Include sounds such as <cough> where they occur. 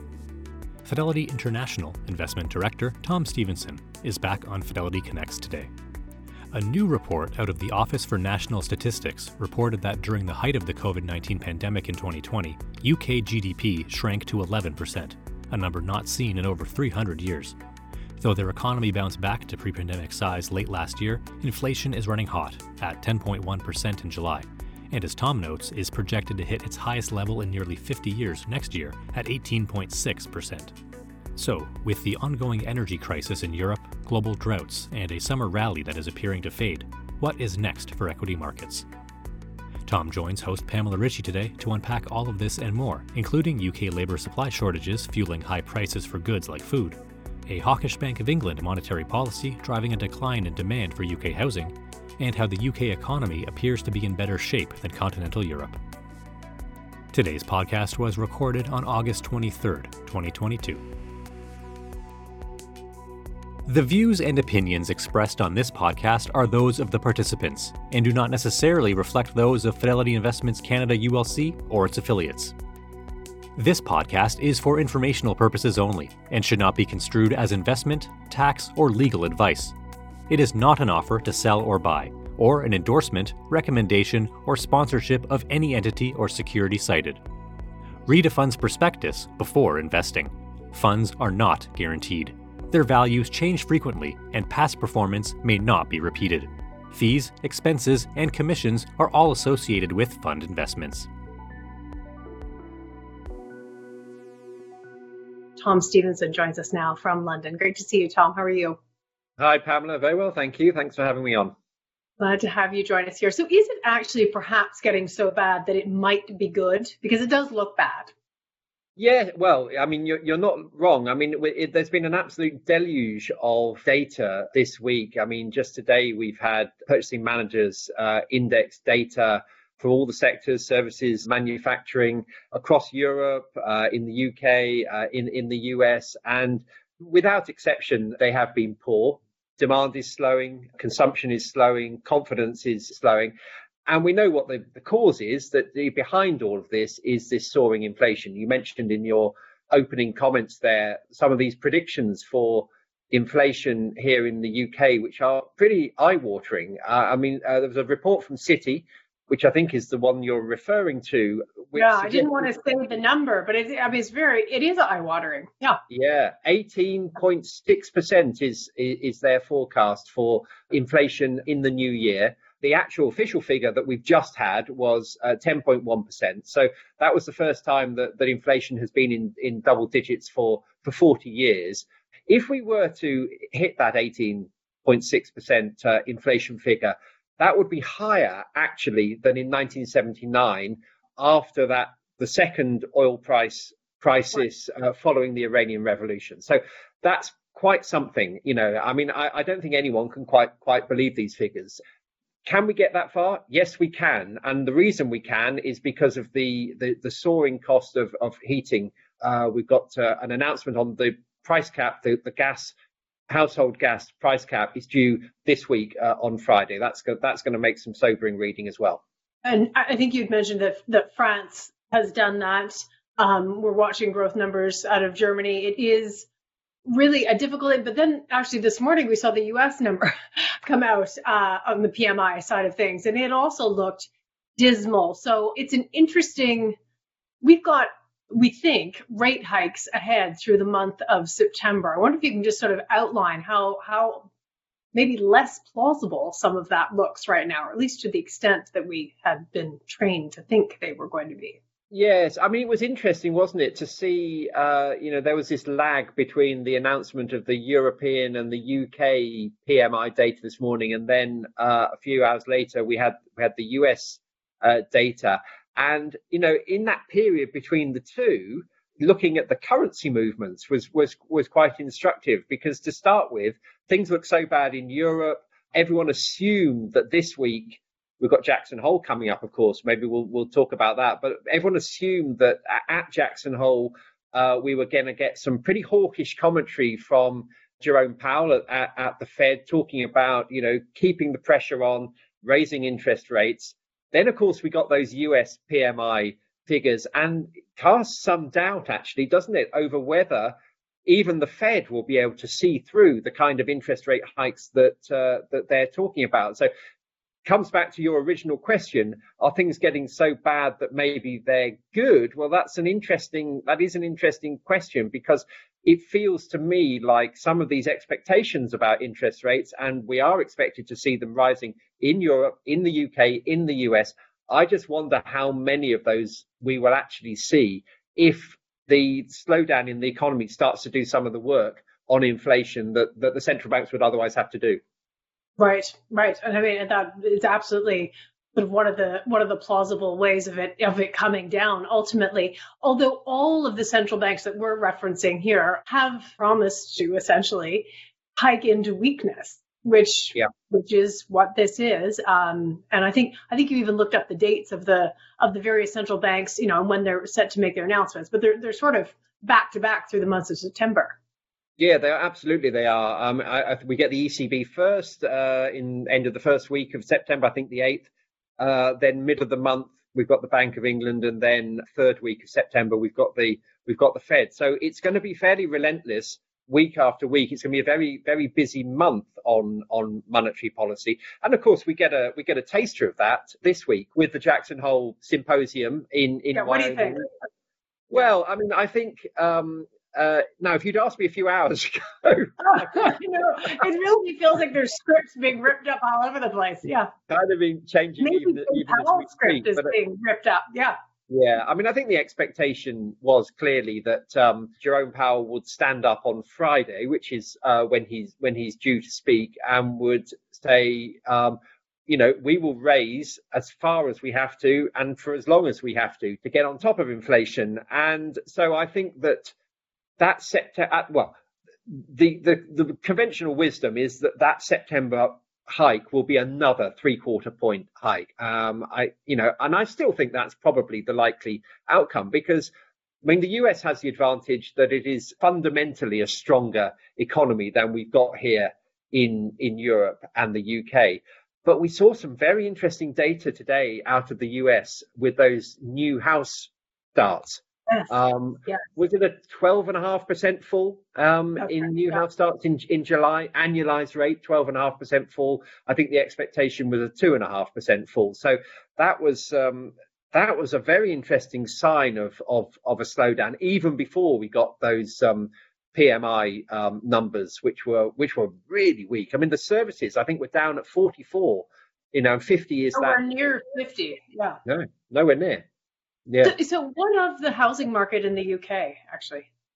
Fidelity International Investment Director Tom Stevenson is back on Fidelity Connects today. A new report out of the Office for National Statistics reported that during the height of the COVID 19 pandemic in 2020, UK GDP shrank to 11%, a number not seen in over 300 years. Though their economy bounced back to pre pandemic size late last year, inflation is running hot at 10.1% in July, and as Tom notes, is projected to hit its highest level in nearly 50 years next year at 18.6%. So, with the ongoing energy crisis in Europe, global droughts, and a summer rally that is appearing to fade, what is next for equity markets? Tom joins host Pamela Ritchie today to unpack all of this and more, including UK labour supply shortages fueling high prices for goods like food, a hawkish Bank of England monetary policy driving a decline in demand for UK housing, and how the UK economy appears to be in better shape than continental Europe. Today's podcast was recorded on August 23, 2022. The views and opinions expressed on this podcast are those of the participants and do not necessarily reflect those of Fidelity Investments Canada ULC or its affiliates. This podcast is for informational purposes only and should not be construed as investment, tax, or legal advice. It is not an offer to sell or buy, or an endorsement, recommendation, or sponsorship of any entity or security cited. Read a fund's prospectus before investing. Funds are not guaranteed. Their values change frequently, and past performance may not be repeated. Fees, expenses, and commissions are all associated with fund investments. Tom Stevenson joins us now from London. Great to see you, Tom. How are you? Hi, Pamela. Very well, thank you. Thanks for having me on. Glad to have you join us here. So, is it actually perhaps getting so bad that it might be good? Because it does look bad. Yeah, well, I mean, you're, you're not wrong. I mean, it, there's been an absolute deluge of data this week. I mean, just today we've had purchasing managers uh, index data for all the sectors, services, manufacturing across Europe, uh, in the UK, uh, in, in the US, and without exception, they have been poor. Demand is slowing, consumption is slowing, confidence is slowing. And we know what the, the cause is that the, behind all of this is this soaring inflation. You mentioned in your opening comments there some of these predictions for inflation here in the UK, which are pretty eye watering. Uh, I mean, uh, there was a report from Citi which I think is the one you're referring to. yeah, I didn't want to say the number, but it, I mean, it's very, it is eye watering. Yeah. Yeah, 18.6% is, is their forecast for inflation in the new year. The actual official figure that we've just had was uh, 10.1%. So that was the first time that, that inflation has been in, in double digits for, for 40 years. If we were to hit that 18.6% uh, inflation figure, that would be higher actually than in 1979 after that the second oil price crisis uh, following the Iranian Revolution. So that's quite something, you know. I mean, I, I, don't think anyone can quite quite believe these figures. Can we get that far? Yes, we can, and the reason we can is because of the the, the soaring cost of of heating. Uh, we've got uh, an announcement on the price cap, the, the gas household gas price cap is due this week uh, on Friday. That's go- that's going to make some sobering reading as well. And I think you'd mentioned that that France has done that. Um, we're watching growth numbers out of Germany. It is really a difficult. But then actually this morning we saw the U.S. number <laughs> come out uh, on the PMI side of things, and it also looked dismal. So it's an interesting. We've got we think rate hikes ahead through the month of September. I wonder if you can just sort of outline how how maybe less plausible some of that looks right now, or at least to the extent that we had been trained to think they were going to be. Yes, I mean it was interesting, wasn't it, to see uh, you know there was this lag between the announcement of the European and the UK PMI data this morning, and then uh, a few hours later we had we had the US uh, data, and, you know, in that period between the two, looking at the currency movements was, was, was quite instructive because to start with, things look so bad in Europe. Everyone assumed that this week we've got Jackson Hole coming up, of course. Maybe we'll, we'll talk about that. But everyone assumed that at Jackson Hole, uh, we were going to get some pretty hawkish commentary from Jerome Powell at, at, the Fed talking about, you know, keeping the pressure on, raising interest rates. Then, of course, we got those US PMI figures and casts some doubt, actually, doesn't it, over whether even the Fed will be able to see through the kind of interest rate hikes that uh, that they're talking about. So comes back to your original question are things getting so bad that maybe they're good well that's an interesting that is an interesting question because it feels to me like some of these expectations about interest rates and we are expected to see them rising in Europe in the UK in the US i just wonder how many of those we will actually see if the slowdown in the economy starts to do some of the work on inflation that, that the central banks would otherwise have to do Right, right. And I mean that is absolutely sort of one of the one of the plausible ways of it of it coming down ultimately. Although all of the central banks that we're referencing here have promised to essentially hike into weakness, which yeah. which is what this is. Um, and I think I think you even looked up the dates of the of the various central banks, you know, and when they're set to make their announcements. But they're they're sort of back to back through the months of September. Yeah, they are absolutely. They are. Um, I, I, we get the ECB first uh, in end of the first week of September, I think the eighth. Uh, then middle of the month, we've got the Bank of England, and then third week of September, we've got the we've got the Fed. So it's going to be fairly relentless week after week. It's going to be a very very busy month on on monetary policy, and of course we get a we get a taster of that this week with the Jackson Hole Symposium in in yeah, What do you think? Well, I mean, I think um, uh, now, if you'd asked me a few hours <laughs> ago, <laughs> you know, it really feels like there's scripts being ripped up all over the place. Yeah, kind of being changing. Maybe even, the even script is uh, being ripped up. Yeah. Yeah, I mean, I think the expectation was clearly that um, Jerome Powell would stand up on Friday, which is uh, when he's when he's due to speak, and would say, um, you know, we will raise as far as we have to and for as long as we have to to get on top of inflation. And so I think that that September, well, the, the, the conventional wisdom is that that September hike will be another three quarter point hike. Um, I, you know, and I still think that's probably the likely outcome because I mean, the US has the advantage that it is fundamentally a stronger economy than we've got here in, in Europe and the UK. But we saw some very interesting data today out of the US with those new house starts. Yes. Um, yes. Was it a 12.5% fall um, okay. in new yeah. house starts in, in July? Annualized rate, 12.5% fall. I think the expectation was a 2.5% fall. So that was um, that was a very interesting sign of, of, of a slowdown, even before we got those um, PMI um, numbers, which were which were really weak. I mean, the services I think were down at 44. You know, 50 is nowhere that near 50. Yeah. No, nowhere near. Yeah. So, so what of the housing market in the UK, actually?